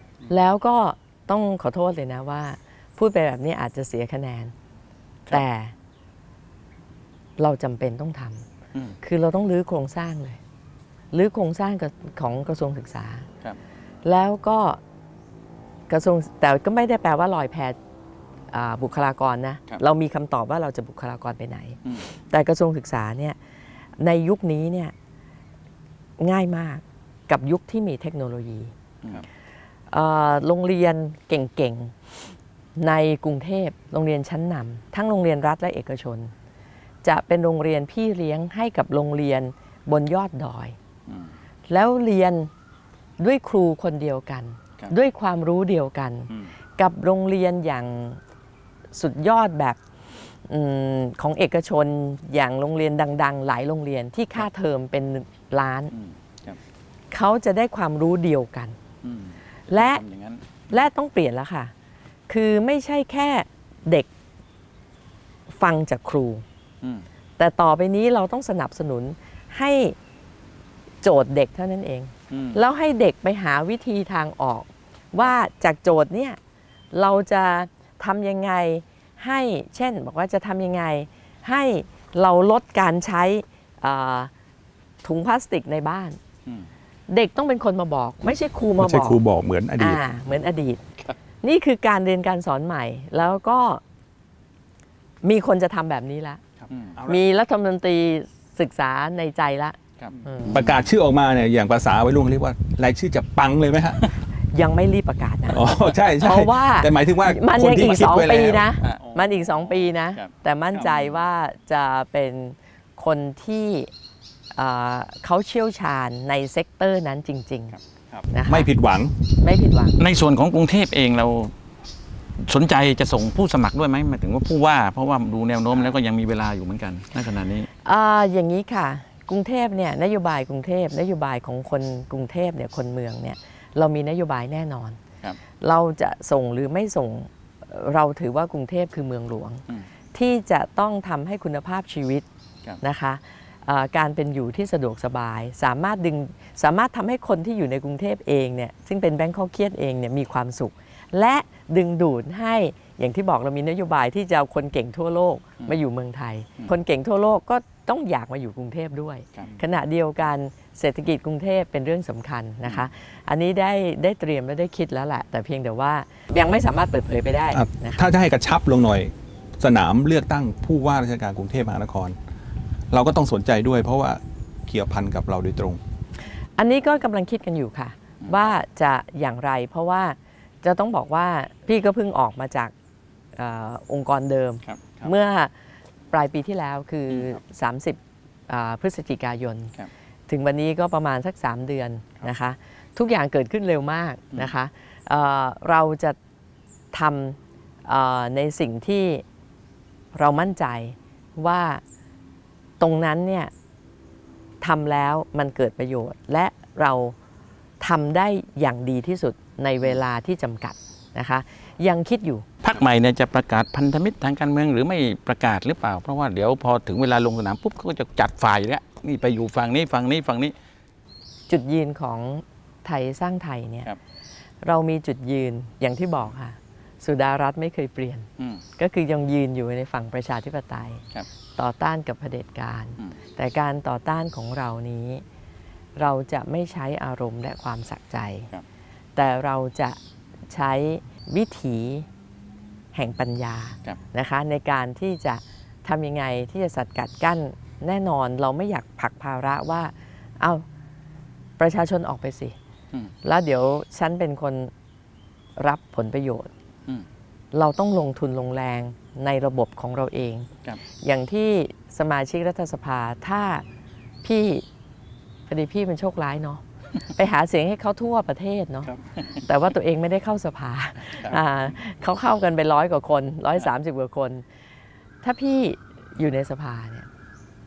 แล้วก็ ต้องขอโทษเลยนะว่า พูดไปแบบนี้อาจจะเสียคะแนนครับแต่ เราจำเป็นต้องทำอืมคือเราต้องรื้อโครงสร้างเลยรื้อโครงสร้างกับของกระทรวงศึกษาครับแล้วก็กระทรวงแต่ก็ไม่ได้แปลว่าลอยแพอ่าบุคลากรนะครับเรามีคำตอบว่าเราจะบุคลากรไปไหนอืมแต่กระทรวงศึกษาเนี่ยในยุคนี้เนี่ยง่ายมากกับยุคที่มีเทคโนโลยีครับเอ่อ โรงเรียนเก่งๆ ในกรุงเทพโรงเรียนชั้นนำทั้งโรงเรียนรัฐและเอกชน จะเป็นโรงเรียนพี่เลี้ยงให้กับโรงเรียนบนยอดดอยอืมแล้วเรียนด้วยครูคนเดียวกันครับด้วยความรู้เดียวกันอืมกับโรงเรียนอย่างสุดยอดแบบอมของเอกชนอย่างโรงเรียนดัง ๆ หลายโรงเรียนที่ค่าเทอมเป็นล้านอืมครับเขาจะได้ความรู้เดียวกันอืม และทำอย่างนั้นและต้องเปลี่ยนแล้วค่ะ คือไม่ใช่แค่เด็กฟังจากครู อืมแต่ต่อไปนี้เราต้องสนับสนุนให้โจทย์เด็กเท่านั้นเอง อืมแล้วให้เด็กไปหาวิธีทางออก ว่าจากโจทย์เนี่ยเราจะทำยังไงให้เช่น บอกว่าจะทำยังไง ให้เราลดการใช้อ่าถุงพลาสติกในบ้าน อืม เด็กต้องเป็นคนมาบอก ไม่ใช่ครูมาไม่บใช่อกครูบอกเหมือนอดีต อ่าเหมือนอดีตนี่คือการเรียนการสอนใหม่ แล้วก็มีคนจะทำแบบนี้ละอืมมีรัฐมนตรีศึกษาในใจละครับ อืมประกาศชื่อออกมาเนี่ยอย่างภาษาวัยรุ่นเรียกว่ารายชื่อจะปังเลยไหมฮะยังไม่รีบประกาศนะ อ๋อใช่ใช่เพราะว่า แต่หมายถึงว่ามันคนยังที่อีกคิดสองไว้ปีแล้วนะ อะมันอีกสองปีนะ ครับ แต่มั่นใจว่าจะเป็นคนที่ เอ่อเขาเชี่ยวชาญในเซกเตอร์นั้นจริงครับครับๆนะคะไม่ผิดหวังไม่ผิดหวัง ในส่วนของกรุงเทพเองเราสนใจจะส่งผู้สมัครด้วยไหมหมายถึงว่าผู้ว่า เพราะว่าดูแนวโน้มแล้วก็ยังมีเวลาอยู่เหมือนกันณขณะนี้อ่าอย่างนี้ค่ะ กรุงเทพเนี่ยนโยบายกรุงเทพนโยบายของคนกรุงเทพเนี่ยคนเมืองเนี่ยเรามีนโยบายแน่นอนครับเราจะส่งหรือไม่ส่งเราถือว่ากรุงเทพคือเมืองหลวงอืมที่จะต้องทำให้คุณภาพชีวิตครับนะคะอ่า การเป็นอยู่ที่สะดวกสบาย สามารถดึงสามารถทำให้คนที่อยู่ในกรุงเทพเองเนี่ยซึ่งเป็นแบงค์คอกเคียนเองเนี่ยมีความสุข และดึงดูดให้อย่างที่บอกเรามีนโยบายที่จะเอาคนเก่งทั่วโลกมาอยู่เมืองไทย คนเก่งทั่วโลกก็ต้องอยากมาอยู่กรุงเทพด้วยครับขณะเดียวกันเศรษฐกิจกรุงเทพเป็นเรื่องสำคัญนะคะ อันนี้ได้ได้เตรียมและได้คิดแล้วแหละแต่เพียงแต่ว่ายังไม่สามารถเปิดเผยไปได้อะนะคะถ้าจะให้กระชับลงหน่อย สนามเลือกตั้งผู้ว่าราชการกรุงเทพมหานคร เราก็ต้องสนใจด้วย เพราะว่าเกี่ยวพันกับเราโดยตรง อันนี้ก็กำลังคิดกันอยู่ค่ะ ว่าจะอย่างไรเพราะว่าจะต้องบอกว่าพี่ก็เพิ่งออกมาจากเออองค์กรเดิม ครับ เมื่อปลายปีที่แล้วคือครับ30อ่าพฤศจิกายน ครับ ถึงวันนี้ก็ประมาณสัก 3 เดือนนะคะ ทุกอย่างเกิดขึ้นเร็วมากนะคะเอ่อเราจะทำเอ่อในสิ่งที่เรามั่นใจว่า ตรงนั้นเนี่ยทำแล้วมันเกิดประโยชน์ และเราทำได้อย่างดีที่สุดในเวลาที่จำกัดนะคะ ยังคิดอยู่พักใหม่เนี่ยจะประกาศพันธมิตรทางการเมืองหรือไม่ประกาศหรือเปล่า เพราะว่าเดี๋ยวพอถึงเวลาลงสนามปุ๊บเขาก็จะจัดฝ่ายแล้วนี่ไปอยู่ฝั่งนี้ฝั่งนี้ฝั่งนี้ จุดยืนของไทยสร้างไทยเนี่ยครับ เรามีจุดยืนอย่างที่บอกค่ะ สุดารัฐไม่เคยเปลี่ยน อืม ก็คือยังยืนอยู่ในฝั่งประชาธิปไตย ครับ ต่อต้านกับเผด็จการอืมแต่การต่อต้านของเรานี้ เราจะไม่ใช้อารมณ์และความสักใจครับแต่เราจะใช้วิถีแห่งปัญญาครับนะคะในการที่จะทำยังไงที่จะสกัดกั้นแน่นอนเราไม่อยากผลักภาระว่า เอาประชาชนออกไปสิอืมแล้วเดี๋ยวฉันเป็นคนรับผลประโยชน์อืมเราต้องลงทุนลงแรง ในระบบของเราเองครับอย่างที่สมาชิกรัฐสภาถ้าพี่พอดีพี่เป็นโชคร้ายเนาะไปหาเสียงให้เขาทั่วประเทศเนาะครับแต่ว่าตัวเองไม่ได้เข้าสภาครับอ่าเขาเข้ากันไปร้อยกว่าคนร้อยสามสิบกว่าคน ถ้าพี่อยู่ในสภาเนี่ย